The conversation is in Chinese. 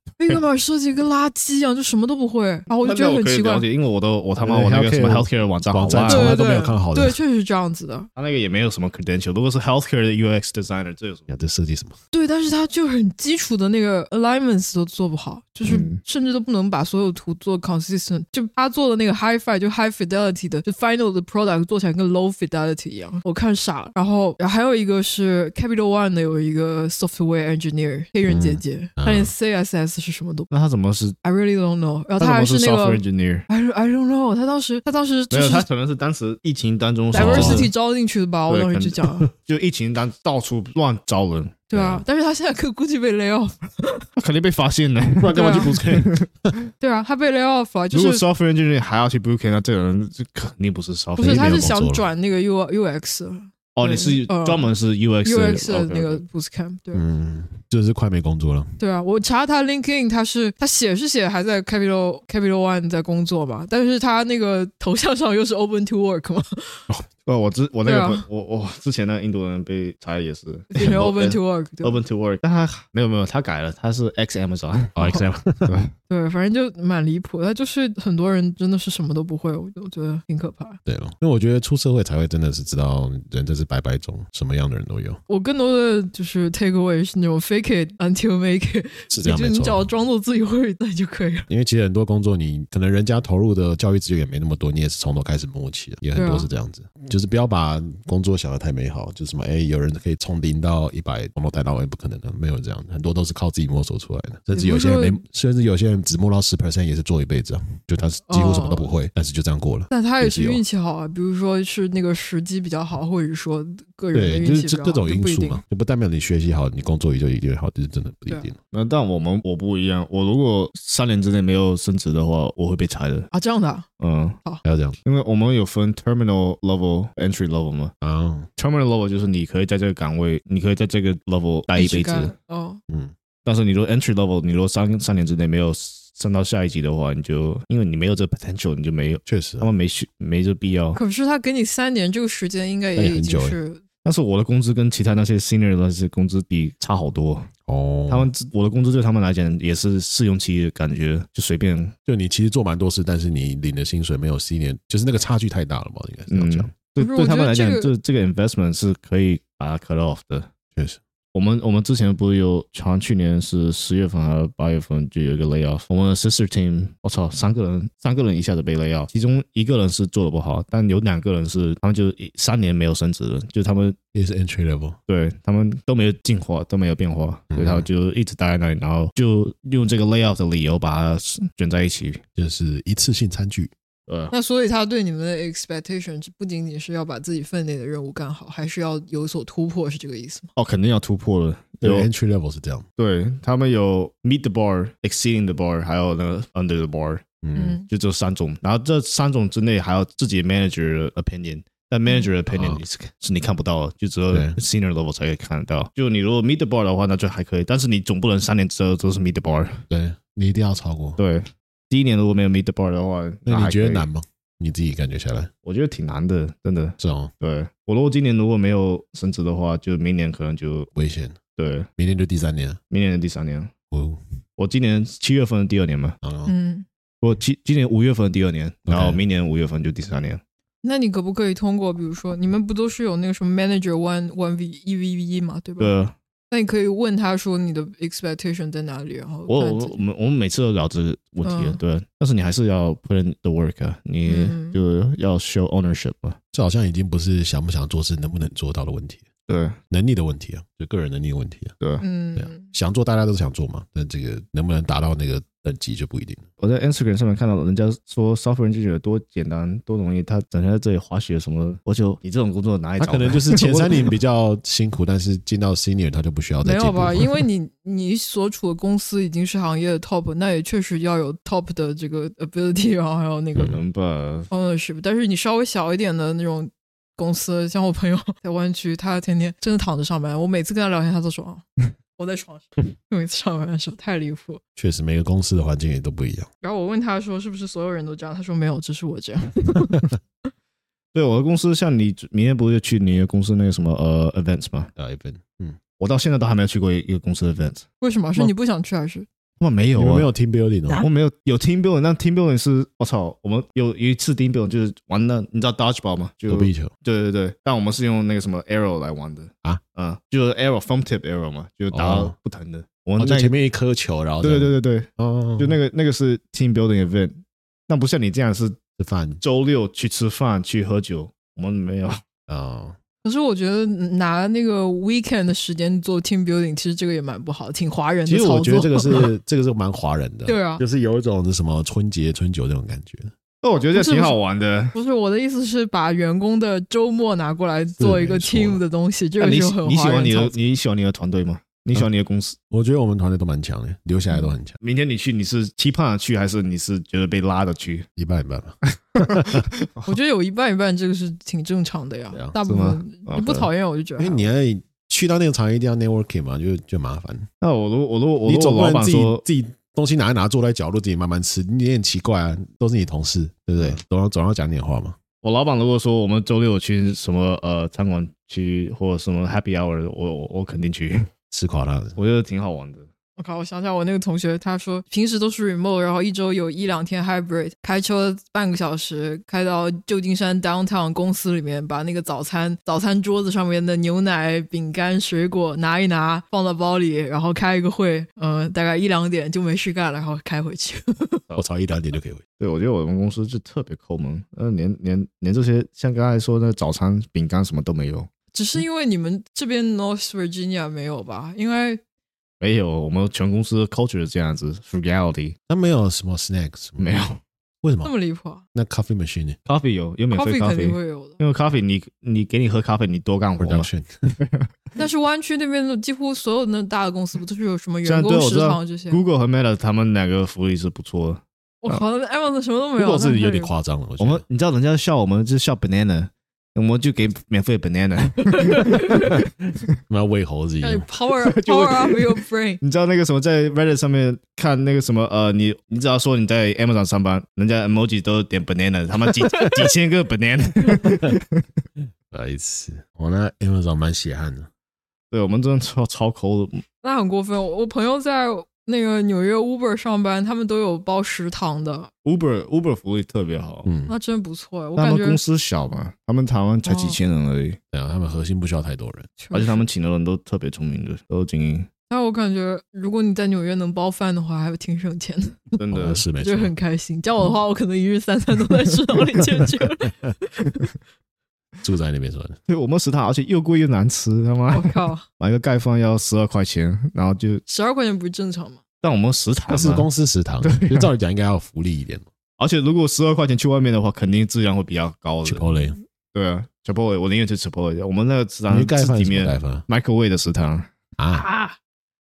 Figma 设计跟垃圾一样，就什么都不会。然后我就那觉那得我很可以奇怪了，解，因为我都我他妈对我那个什么 healthcare healthcare 网站好网站烂对从哦，来对都没有对，看好的对，确实是这样子的。他那个也没有什么 credential，如果是 healthcare 的 UX designer，这有什么？呀，这设计什么？对，但是他就很基础的那个 alignments 都做不好，就是嗯甚至都不能把所有图做 consistent。就他做的那个 high fi 就 high fidelity 的，就 final 的 product 做起来跟 low fidelity 一样，我看傻了。然后然后还有一个是 Capital One 的有一个 software engineer 黑人姐姐，嗯她连 CSS 是什么都不那他怎么是？ ，I really don't know。然后她他还怎么是那 software 个 engineer？ I I don't know，她当时她当时没就有，是他可能是当时疫情当中 diversity 招进去的吧，我对当时可就能 讲了。就疫情当到处乱招人，对啊，但是她现在可估计被 lay off，那肯定被发现了，啊不然干嘛去 bootcamp？对啊，她被 lay off 了，就如果是 software engineer 还要去 bootcamp，那这个人就肯定不是 software。不是，肯定他哦没有是工作想了转那个 U U X 哦，你是嗯专门是 UX U X 的 OK，OK 那个 Bootcamp，对嗯，就是快没工作了。对啊，我查他 LinkedIn，他是他写是写还在 Capital Capital One 在工作嘛，但是他那个头像上又是 Open to Work 嘛，哦，我之我那对个啊我我之前那个印度人被查也是变成 Open to Work，对啊吧 open to work，但他没有没有，他改了，他是 X Amazon。哦 x m 对，反正就蛮离谱的，他就是很多人真的是什么都不会，我我觉得挺可怕。对了，因为我觉得出社会才会真的是知道人真是百百种，什么样的人都有，我更多的就是 take away 是那种 fake it until make it，是这就样没你只错要。装作自己会那就可以了。因为其实很多工作你，可能人家投入的教育资源也没那么多，你也是从头开始摸起的，也很对多啊是这样子。就是不要把工作想得太美好，就什么哎，有人可以从零到一百，从头带到尾，不可能的，没有这样，很多都是靠自己摸索出来的。甚至有些人没也不，甚至有些人只摸到十 percent 也是做一辈子啊，就他是几乎什么都不会，但是就这样过了。但他也也是是有运气好啊，比如说是那个时机比较好，或者说个人的对，运就是气这比较好，各种就因不一素定。嘛，就不代表你学习好，你工作也就一定好，这是真的不一对啊定。 那但我们我不一样，我如果三年之内没有升职的话，我会被裁的。啊，这样的啊、嗯，还要这样因为我们有分 terminal level、entry level 嘛。啊， terminal level 就是你可以在这个岗位，你可以在这个 level 待一直辈子。干哦，嗯，但是你如果 entry level，你如果三三年之内没有升到下一级的话，你就因为你没有这个 potential，你就没有，确实啊他，们没需没这必要。可是他给你三年这个时间，应该那也也很已经久哎是但是我的工资跟其他那些 senior 那些工资比差好多，哦，他们我的工资对他们来讲也是试用期的感觉，就随便。就你其实做蛮多事，但是你领的薪水没有 C 年，就是那个差距太大了吧？应该是这样讲，嗯，对可是我对他们来觉讲，得这这这个 investment 是可以把它 cut off 的。确实，我们我们之前不是有，好像去年是十月份还是八月份就有一个 layoff，我们的 sister team，我操，三个人三个人一下子被 layoff，其中一个人是做的不好，但有两个人是他们就一三年没有升职了，就他们也是 entry level，对他们都没有进化，都没有变化，所以他们就一直待在那里，然后就用这个 layoff 的理由把它卷在一起，就是一次性餐具，呃，那所以他对你们的 expectation 不仅仅是要把自己分内的任务干好，还是要有所突破，是这个意思吗？哦，肯定要突破了。对有 entry level 是这样，对他们有 meet the bar、exceeding the bar，还有那个 under the bar，嗯，就这三种。然后这三种之内还有自己 manager 的 opinion，但 manager 的 opinion 啊你是、是你看不到的，就只有对 senior level 才可以看得到。就你如果 meet the bar 的话，那就还可以，但是你总不能三年之后都是 meet the bar。对你一定要超过。对，第一年如果没有 meet the bar 的话，那你还觉得可以难？吗？你自己感觉下来我觉得挺难的，真的。这种对我如果今年如果没有升职的话，就明年可能就危险，对明天就第三年了，明年的第三年。哦，我今年七月份的第二年嘛，然后嗯，我今今年五月份的第二年，然后明年五月份就第三年。那你可不可以通过，比如说你们不都是有那个什么 manager one one v 一 v 一嘛，对吧？对，啊那你可以问他说你的 expectation 在哪里，然后我看我自己我们我们每次都聊这个问题，嗯对，但是你还是要 put in the work，、啊、你嗯就要 show ownership 嘛。这好像已经不是想不想做，是能不能做到的问题，对能力的问题啊，就个人能力的问题啊。对，对啊嗯，想做大家都想做嘛，但这个能不能达到那个等级就不一定了。我在 Instagram 上面看到人家说 software engineer 有多简单多容易，他整天在这里滑雪什么，我就你这种工作哪里他找？可能就是前 三年比较辛苦，但是进到 senior 他就不需要没再进有步了。吧？因为你你所处的公司已经是行业的 top，那也确实要有 top 的这个 ability，然后还有那个嗯可能吧。 ownership。但是你稍微小一点的那种公司，像我朋友在湾区，他天天真的躺着上班，我每次跟他聊天，他 都说啊我在床上，每次上班的时候太离谱。确实每个公司的环境也都不一样。然后我问他说是不是所有人都这样，他说没有，只是我这样。 对我的公司，像你明天不是去你的公司那个什么呃 events 吗？啊一分，嗯，我到现在都还没有去过一个公司的 event，为什么？是我你不想去还是？我没有、你啊，们没有 team building 哦？我没有有 team building，但 team building 是我操，我们有有一次 team building 就是玩的，你知道 dodgeball 吗？就躲避球对对对，但我们是用那个什么 arrow 来玩的啊，嗯，就是 arrow from tip arrow 嘛，就打到哦不疼的。我哦，们就那前个、面一颗球，然后对对对对对，哦，就那个那个是 team building event，但不像你这样是吃饭周六去吃饭去喝酒，我们 没有。啊，可是我觉得拿那个 weekend 的时间做 team building，其实这个也蛮不好，挺华人的其操实作。我觉得这个 是这个是蛮华人的，对啊就是有一种是什么春节春酒这种感觉。那我觉得不是这挺好玩的。不是我的意思是把员工的周末拿过来做一个没错 team 的东西，这那个啊你就很你喜华欢人你操的作。你喜欢你的团队吗？你喜欢你的公司？我觉得我们团队都蛮强的，留下来都很强，明天你去，你是期盼的去，还是你是觉得被拉的去？一半一半吧。我觉得有一半一半，这个是挺正常的呀对啊。大部分是吗啊你不 OK 讨厌我就觉得啊因还为好。哎你要去到那个场一定要 networking 嘛，就就麻烦。那我如果我如果我你如果总不老能板自己说自己东西拿一拿，坐在角落自己慢慢吃，你也很奇怪啊。都是你同事，对不对嗯？总要总要讲点话嘛。我老板如果说我们周六去什么呃餐馆去或者什么 happy hour，我我我肯定去，吃垮他的， 我觉得挺好玩的。我靠！我想想，我那个同学，他说平时都是 remote，然后一周有一两天 hybrid，开车半个小时开到旧金山 downtown 公司里面，把那个早餐早餐桌子上面的牛奶、饼干、水果拿一拿，放到包里，然后开一个会，嗯、大概一两点就没事干了，然后开回去。我操，一两点就可以回。 对，我觉得我们公司就特别抠门，呃，连连连这些像刚才说的早餐、饼干什么都没有，只是因为你们这边 North Virginia 没有吧？因为没有，我们全公司的 culture 是这样子，frugality 那没有什么 snacks 吗没有为什那么？么离谱啊那 coffee machine 呢，coffee 有有免费嗯，coffee 咖肯啡定，会有的。因为 coffee 你你给你喝咖啡，你多干活嘛。 production 但是湾区那边的几乎所有的大的公司不都是有什么虽然员对工我食知道堂这些？ Google 和 Meta 他们两个福利是不错的。我靠，Amazon 什么都没有， Google 那是有太点离谱夸张了，我我觉们得。你知道人家笑我们就笑 banana，我们就给免费 banana。那喂猴子一让样你 power power up your brain。你知道那个什么在 Reddit 上面看那个什么呃，你你只要说你在 Amazon 上班，人家 emoji 都点 banana，他妈几几千个 banana。白痴。我那 Amazon 蛮血汗的，对我们真的超超抠的，那很过分。我我朋友在那个纽约 Uber 上班，他们都有包食堂的， Uber Uber 福利特别好，嗯，那真不错哎。嗯我他感们觉公司小嘛，他们台湾才几千人而已，对啊，他们核心不需要太多人，确实，而且他们请的人都特别聪明的，都是精英，但我感觉如果你在纽约能包饭的话，还挺省钱的，真好的像。是没就错。很开心。叫我的话，我可能一日三餐都在食堂里解决。 住在那边说的，对我们食堂，而且又贵又难吃，他妈哦我靠，买个盖饭要十二块钱，然后就十二块钱不是正常吗？但我们食堂那是嘛公司食堂，就照理讲应该要有福利一点嘛。而且如果十二块钱去外面的话，肯定质量会比较高的。 Chipotle 对啊，Chipotle，我宁愿去 Chipotle。我们那个食堂你盖饭是是里什么盖面饭 microwave 的食堂啊？啊！